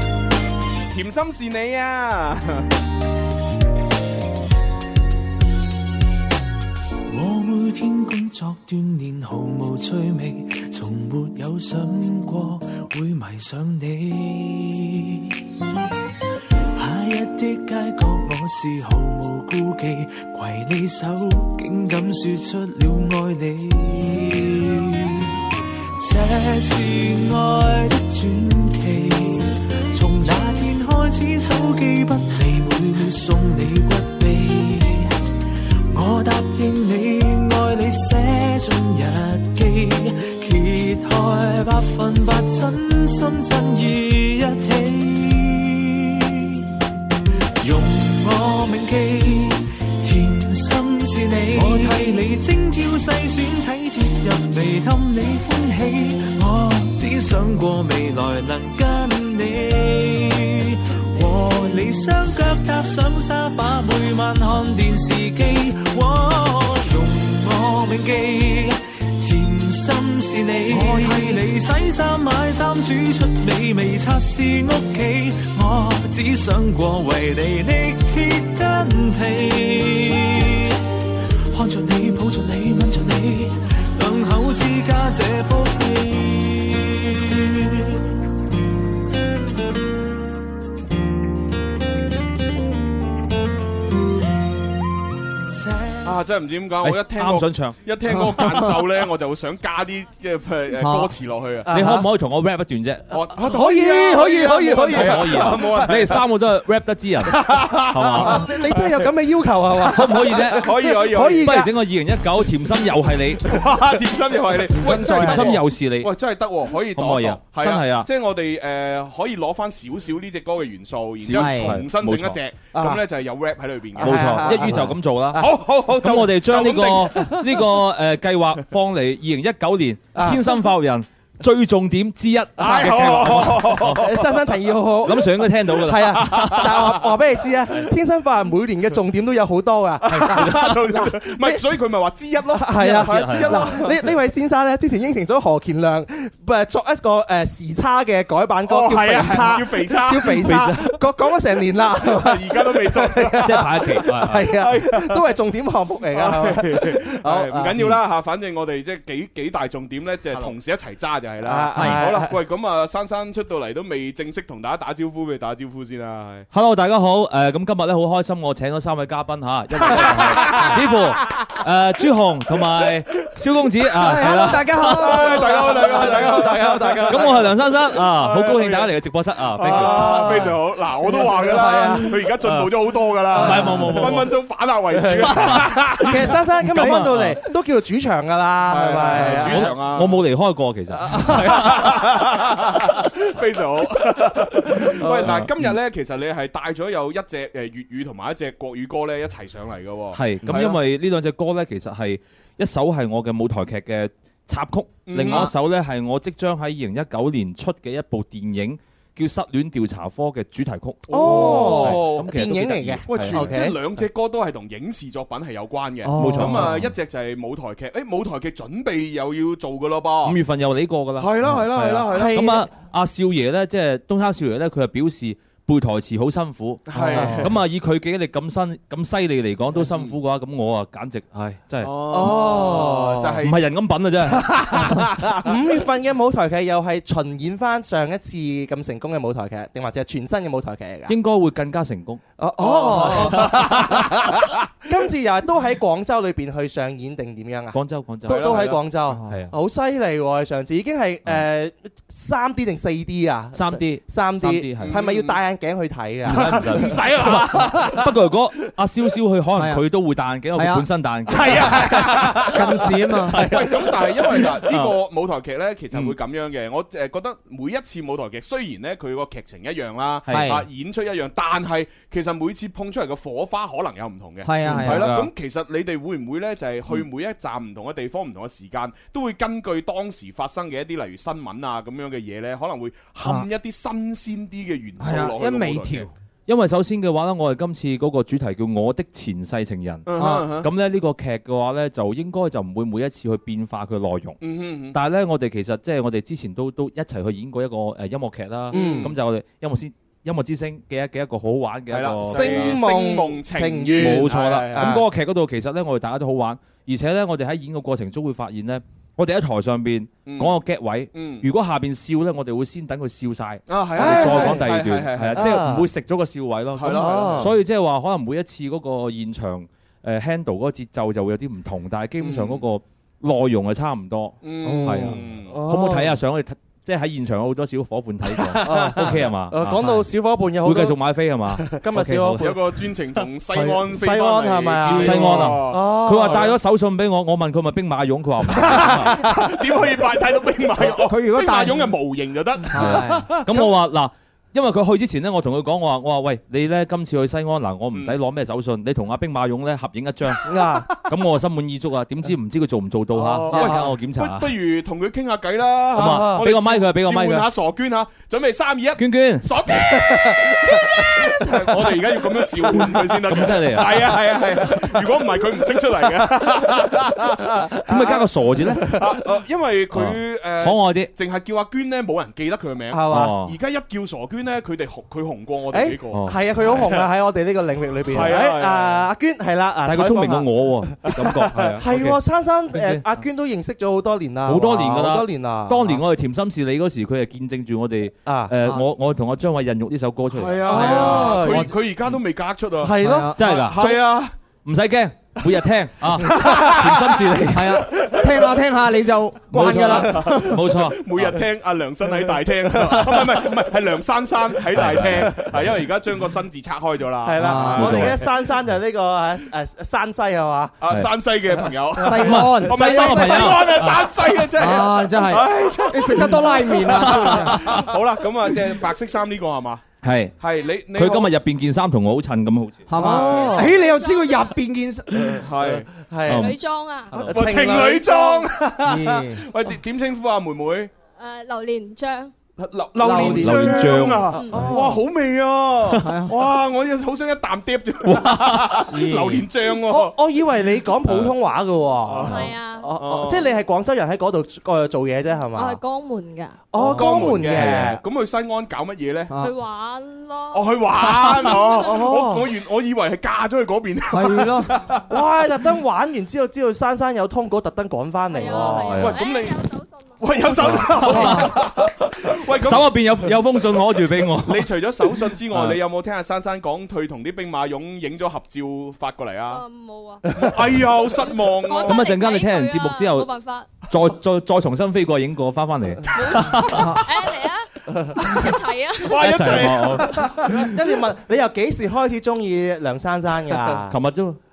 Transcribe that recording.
甜心是你啊！我每天工作鍛煉毫無趣味，從沒有想過會迷上你。夏日的街角，我是毫無顧忌，攜你手，竟敢說出了愛你。這是愛的傳奇，從那天開始，手機不離每秒送你骨秘。我答應你，愛你寫進日記，揭開百分百真心真意一起，容我銘記，甜心是你，我替你精挑細選，體貼入微，氹你歡喜，我只想過未來能跟你。和你雙腳踏上沙發，每晚看電視機。哦容我銘記，甜心是你。我替你洗衫買衫，煮出美味測試屋企。我只想過為你力竭筋疲，看着你，抱着你，吻着你，兩口之家這福氣。啊，真係唔知點解，我一聽哎啱嗰想唱，一聽嗰個間奏咧，我就會想加啲即係誒歌詞落去啊！你可唔可以同我 rap 一 段啫？我啊可以可以可以可以，可以啊，冇問題你哋三個都係 rap 得 之人，係嘛？你你真係有咁嘅要求係嘛？可唔可以啫？可以可以可以不如㗎整個二零一九甜心又係你，哇！甜心又係你，喂真係甜得心喎又是你，喂，真係得喎，可以可唔可以啊度真係啊即係我哋誒可以攞翻少少呢只歌嘅元素，然之後少少重新整一隻，咁啊咧就係有 rap 喺裏邊嘅。冇錯啊一於就咁做啦。好好好，咁就我哋將呢就咁個呢個誒計劃放嚟二零一 九年天生發育人最重點之一嘅定唉計哎好好劃。好好好好誒珊珊提議好好。諗上應該聽到噶啦。係啊，但係我話俾你知啊，天生發人每年嘅重點都有好多噶。唔係，所以佢咪話之一咯，係啊，係之一咯。嗱呢呢位先生咧，之前應承咗何健亮，誒作一個誒時差嘅改版歌，叫哦係肥啊差，叫肥差叫肥差，講講咗成年啦，而家都未做。即係排一期。係係啊，都係重點項目 嚟噶。好係唔緊要啦嚇，反正我哋即係幾幾大重點咧，就係同時一齊揸就係啦。啊係好啦啊，喂，咁啊，珊珊出到嚟都未正式同大家打招呼，俾打招呼先啦。係 Hello，大家好。誒，咁今日咧好開心，我請咗三位嘉賓嚇，一位就係子父、誒朱紅同埋蕭公子啊，係，hello 啦。大家好，哎大家好大家好大家好大家好，大家好。咁我係梁珊珊啊，好高興大家嚟嘅直播室啊，thank you。啊，非常好。嗱，我都話㗎係啦啊，佢而家進步咗好多㗎啦。唔係冇冇冇冇分分鐘反客為主。其實珊珊今日翻到嚟都叫做主場噶啦，係咪？係主場啊 我冇離開過其實。非常好。喂，嗱，今日咧，其實你係帶咗有一隻誒粵語同埋一隻國語歌咧一齊上嚟嘅喎。係係啊咁，因為呢兩隻歌呢，其實係一首係我嘅舞台劇嘅插曲，嗯另外一首呢，係我即將喺二零一九年出嘅一部電影叫《失戀調查科》嘅主題曲。哦係咁其電實都幾影得嚟意嘅，喂，係全 OK 即係兩隻歌都係同影視作品係有關嘅。冇錯咁啊，一隻就係舞台劇，誒舞台劇準備又要做嘅咯噃。五月份又嚟過㗎啦。係啦，係啦，係啦，係啦。係咁嗯啊，阿少爺呢，即係東山少爺呢，佢係表示背台詞好辛苦。係咁啊，以佢記憶力咁新咁犀利嚟講都辛苦嘅話，咁我啊簡直唉真係哦，就哦係唔係人咁品啊真係。五月份嘅舞台劇又係巡演翻上一次咁成功嘅舞台劇，定或者係全新嘅舞台劇嚟㗎？應該會更加成功。哦哦，哦 今次又係都喺廣州裏邊去上演定點樣啊？廣州廣州都都喺廣州，係啊，好犀利喎！上次已經係誒三 D 定四 D 啊？三 D 三 D 3D 係係咪要戴眼鏡去睇啊唔㗎？使唔使。唔 使啦， 不過如果阿蕭蕭去，可係能啊佢都會戴眼鏡，因為係佢啊本身戴眼鏡。係啊。近視啊 嘛， 喂，咁但係因為嗱呢哦個舞台劇咧，其實嗯會咁樣嘅。我誒覺得每一次舞台劇雖然咧佢個劇情一樣啦，係啊演出一樣，但係其實每次碰出嚟嘅火花可能有唔同嘅。係啊係係啊，啦，係啊咁其實你哋會唔會呢？就係去每一站唔同嘅地方、唔同嘅時間，都會根據當時發生嘅一啲，例如新聞啊咁樣嘅嘢呢，可能會冚一啲新鮮啲嘅元素係啊落去。一微調，因為首先嘅話咧，我哋今次嗰個主題叫我的前世情人。嗯咁咧呢個劇嘅話咧，就應該就唔會每一次去變化佢內容。嗯但係咧，我哋其實即係我哋之前都都一齊去演過一個誒音樂劇啦。嗯咁就我哋音樂先音樂之聲嘅一嘅一個好好玩嘅係啦一個星夢情緣冇錯啦。係係係咁嗰個劇嗰度其實咧，我哋大家都好玩，而且咧我哋喺演嘅過程中會發現咧，我哋喺台上邊嗯講個 get 位，嗯，如果下邊笑咧，我哋會先等佢笑晒。啊係我哋啊，再講第二段，係係係係啊，即係唔會食咗個笑位咯。係咁咯，哦所以即嗯係話，可能每一次嗰個現場誒 handle 嗰個節奏就會有啲唔同，但係基本上嗰個內容係差唔多。嗯係啊啊，哦可唔可以睇下相？我哋睇即係喺現場有好多小伙伴睇過 哦，OK 係嘛？誒哦講到小伙伴有好啊會繼多，續買飛係嘛？今日小伙有伴個專程同西 安飛西返安嚟係咪啊見你西安啊喎哦佢話帶咗手信俾我，我問佢係咪兵馬俑，佢話唔 係點可以拜睇到兵馬俑？佢如果兵帶馬俑嘅模型就得，哦咁我話嗱。因為佢去之前呢，我同佢講，我話我話喂，你呢今次去西安嗱，我唔使攞咩手信，你同阿兵馬俑呢合影一張，啊，咁我心滿意足啊！點知唔知佢做唔做到哦嚇？一陣間我檢查啊不下不。如同佢傾下偈啦。咁嚇啊我哋俾個咪佢俾個咪召佢啊喚下傻娟嚇，準備三二一，娟娟，傻娟！我哋而家要咁樣召喚佢先得咁嘅。犀利啊！係啊係啊係啊！如果唔係佢唔識出 嚟嘅咁咪加個傻 字咧，可啊，啊因為哦佢愛誒啲，淨係叫阿娟咧，冇人記得佢嘅名。係嘛？哦而家一叫傻娟咧，佢哋紅佢紅過我哋幾個。哦係啊，佢好紅啊！喺我哋呢個領域裏邊，係啊誒係啊啊阿娟係啦，啊但係佢聰明過我喎，感覺係啊。 係 OK 喎，珊珊娟誒姐阿娟都認識咗好多年啦，好多年㗎啦好多年啦，當年我哋甜心是你嗰時，佢係見證住我哋啊誒，呃我我同阿張偉孕育呢首歌出嚟，啊哦佢佢而家都未嫁得出啊。係咯，真係㗎，係啊，唔使驚，每日聽啊，甜心是你，係啊，聽下聽下你就慣㗎啦。冇錯。每日聽阿梁生喺大 廳，唔係唔係唔係，係梁珊珊喺大廳，係因為而家將個新字拆開咗啦。係啦啊，我哋嘅珊珊就係呢個誒誒山西係嘛？啊，山西嘅朋友，西安，我咪西安嘅朋友西安啊，山西嘅啫。啊，真係唉，真係你食得多拉麵啊！好啦，咁啊，即係白色衫呢個係嘛？係，係你你佢今日入邊件衫同我好襯咁，好似係哦嘛？誒，你又知佢入邊件衫？係係嗯女裝啊，喂情侶裝。咦喂，點點稱呼啊，妹妹？誒榴蓮醬，榴榴榴蓮蓮醬醬啊！哇，好味啊！哇，我又好想一啖嗒咗。 榴蓮醬喎我。我以為你講普通話嘅喎。係啊，哦哦，即係你係廣州人喺嗰度誒做嘢啫，係我嘛係？江門噶，哦，江門嘅嘅，，咁去西安搞乜嘢咧？啊去玩哦，咯，去玩哦！我我原我以為係嫁咗去嗰邊。係咯， 哇！特登玩完之後，知道珊珊有通稿，特登趕翻嚟係啊，喎。係喂啊，咁你誒有手信啊，喂，有手信。喂，手咁入邊有有封信攞住俾我。你除咗手信之外，啊你有冇聽阿珊珊講佢同啲兵馬俑影咗合照發過嚟啊？啊冇啊，哎呀，好失望講啊！真咁啊陣間嚟睇你聽完佢節目之後啊冇辦法，再再再重新飛過影過，翻翻嚟誒嚟啊， 一齊啊，哇，一齊哦齊學。跟住問你由幾時開始中意梁珊珊㗎？哦琴日啫嘛，